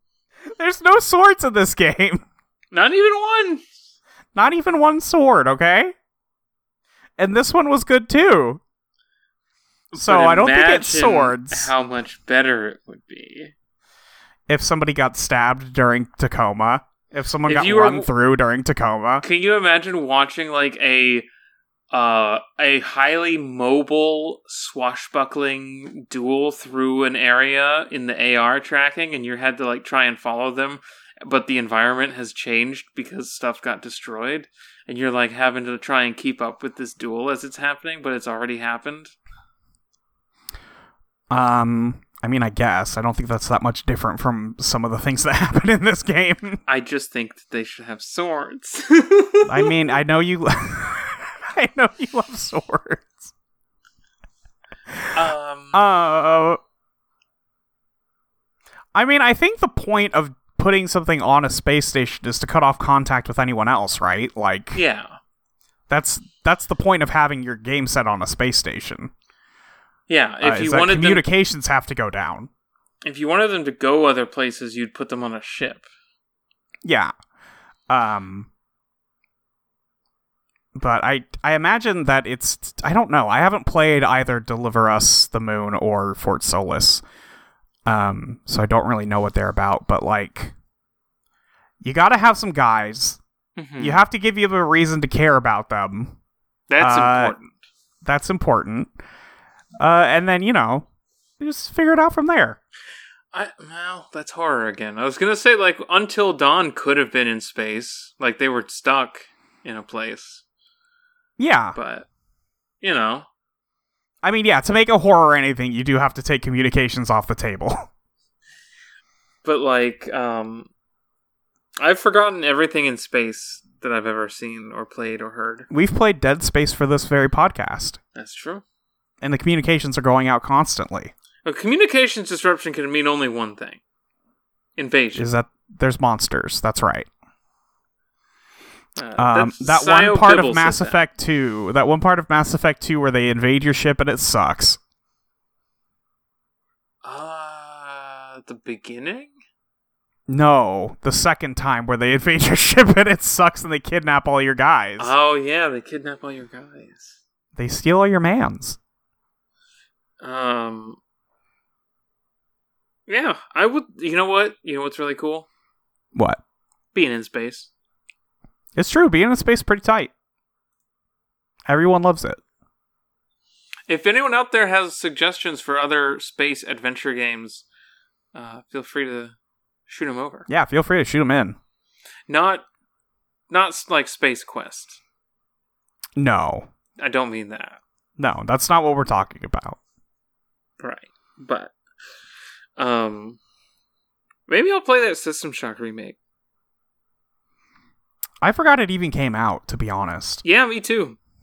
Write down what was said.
There's no swords in this game. Not even one. Not even one sword, okay? And this one was good too. So But I don't think it's imagine swords. How much better it would be. if somebody got stabbed during Tacoma, if someone If got you were- run through during Tacoma, Can you imagine watching like a uh, a highly mobile swashbuckling duel through an area in the AR tracking, and you had to like try and follow them, but the environment has changed because stuff got destroyed, and you're like having to try and keep up with this duel as it's happening, but it's already happened. um I mean I guess I don't think that's that much different from some of the things that happen in this game. I just think that they should have swords. I mean, I know you I know you love swords. Um, Uh, I mean, I think the point of putting something on a space station is to cut off contact with anyone else, right? Like yeah. that's that's the point of having your game set on a space station. Yeah, Uh, if is you that wanted them, communications have to go down. if you wanted them to go other places, you'd put them on a ship. Yeah. Um but I I imagine that it's I don't know. I haven't played either Deliver Us the Moon or Fort Solus. Um so I don't really know what they're about, but like you got to have some guys. Mhm. You have to give you a reason to care about them. That's uh, important. That's important. Uh and then, you know, you just figure it out from there. I, well, that's horror again. I was gonna say like Until Dawn could have been in space, like they were stuck in a place, Yeah. but you know, I mean, yeah, to make a horror or anything, you do have to take communications off the table. but like um, I've forgotten everything in space that I've ever seen or played or heard. We've played Dead Space for this very podcast, That's true. and the communications are going out constantly. A communications disruption can mean only one thing: invasion. Is that there's monsters? That's right. Uh, Um, that that's- Sayo one part Bibble of said Mass that. Effect Two, that one part of Mass Effect Two where they invade your ship and it sucks. Uh, the beginning? No, the second time where they invade your ship and it sucks, and they kidnap all your guys. Oh yeah, they kidnap all your guys. they steal all your mans. Um Yeah, I would you know what? You know what's really cool? What? Being in space. It's true. Being in space is pretty tight. Everyone loves it. If anyone out there has suggestions for other space adventure games, uh feel free to shoot them over. Yeah, feel free to shoot them in. Not not s- like Space Quest. No, I don't mean that. no, that's not what we're talking about. Right. But um maybe I'll play that System Shock remake. I forgot it even came out, to be honest. Yeah, me too.